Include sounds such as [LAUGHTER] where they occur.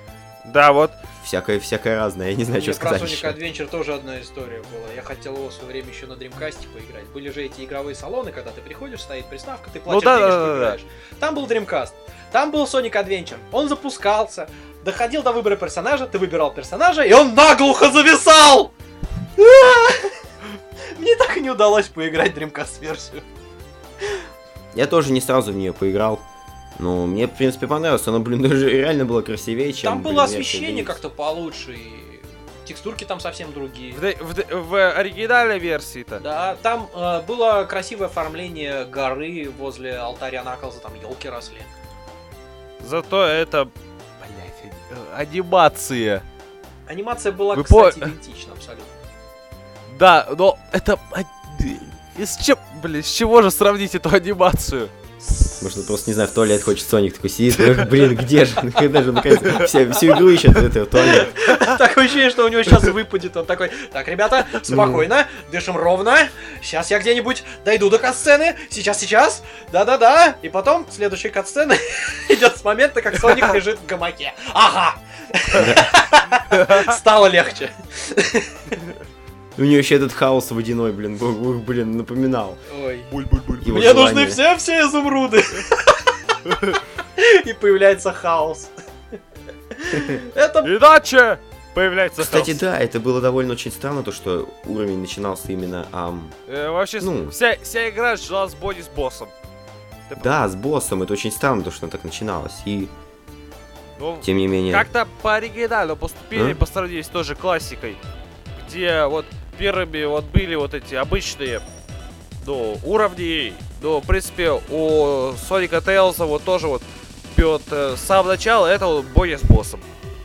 Да, вот. всякое, всякое разное, я не знаю, Мне что про сказать Sonic еще. Adventure тоже одна история была. Я хотел его в свое время еще на Dreamcast поиграть. Были же эти игровые салоны, когда ты приходишь, стоит приставка, ты платишь да, денежки, да, да, да. играешь. Там был Dreamcast, там был Sonic Adventure. Он запускался, доходил до выбора персонажа, ты выбирал персонажа, и он наглухо зависал! [LAUGHS] Мне так и не удалось поиграть в Dreamcast версию. Я тоже не сразу в нее поиграл. Но мне, в принципе, понравилось. Оно, блин, даже реально было красивее, чем... Там было освещение как-то получше, и текстурки там совсем другие. В, в в оригинальной версии-то. Да, там э, было красивое оформление горы возле алтаря Наклза, там елки росли. Зато это, анимация. Анимация была, Вы кстати, по- идентична абсолютно. Да, но это... И с чем, блин, с чего же сравнить эту анимацию? Может, он просто, не знаю, в туалет хочет Соник такой сидит, блин, где же, когда же, наконец, вся, всю игру ищет это, в туалет. Такое ощущение, что у него сейчас выпадет. Он такой, так, ребята, спокойно, дышим ровно. Сейчас я где-нибудь дойду до катсцены. Сейчас, сейчас. Да-да-да. И потом следующая катсцена [LAUGHS] идет с момента, как Соник лежит в гамаке. Ага. Стало легче. У нее еще этот хаос водяной, блин, блин, напоминал. Ой. его Мне нужны желание. все-все изумруды. [LAUGHS] И появляется хаос. [LAUGHS] Это Иначе появляется Кстати, хаос. да, это было довольно очень странно, то, что уровень начинался именно, ам, Э, вообще, Ну. вся, вся игра жила с боди с боссом. Ты да, с боссом, это очень странно, то, что так начиналось, и, Ну, тем не менее, Как-то по оригиналу поступили, А? по сравнению с той же классикой, где вот первыми вот были вот эти обычные ну, уровни, ну, в принципе, у Соника Тейлса вот тоже вот пьет с самого начала это вот бой с боссом.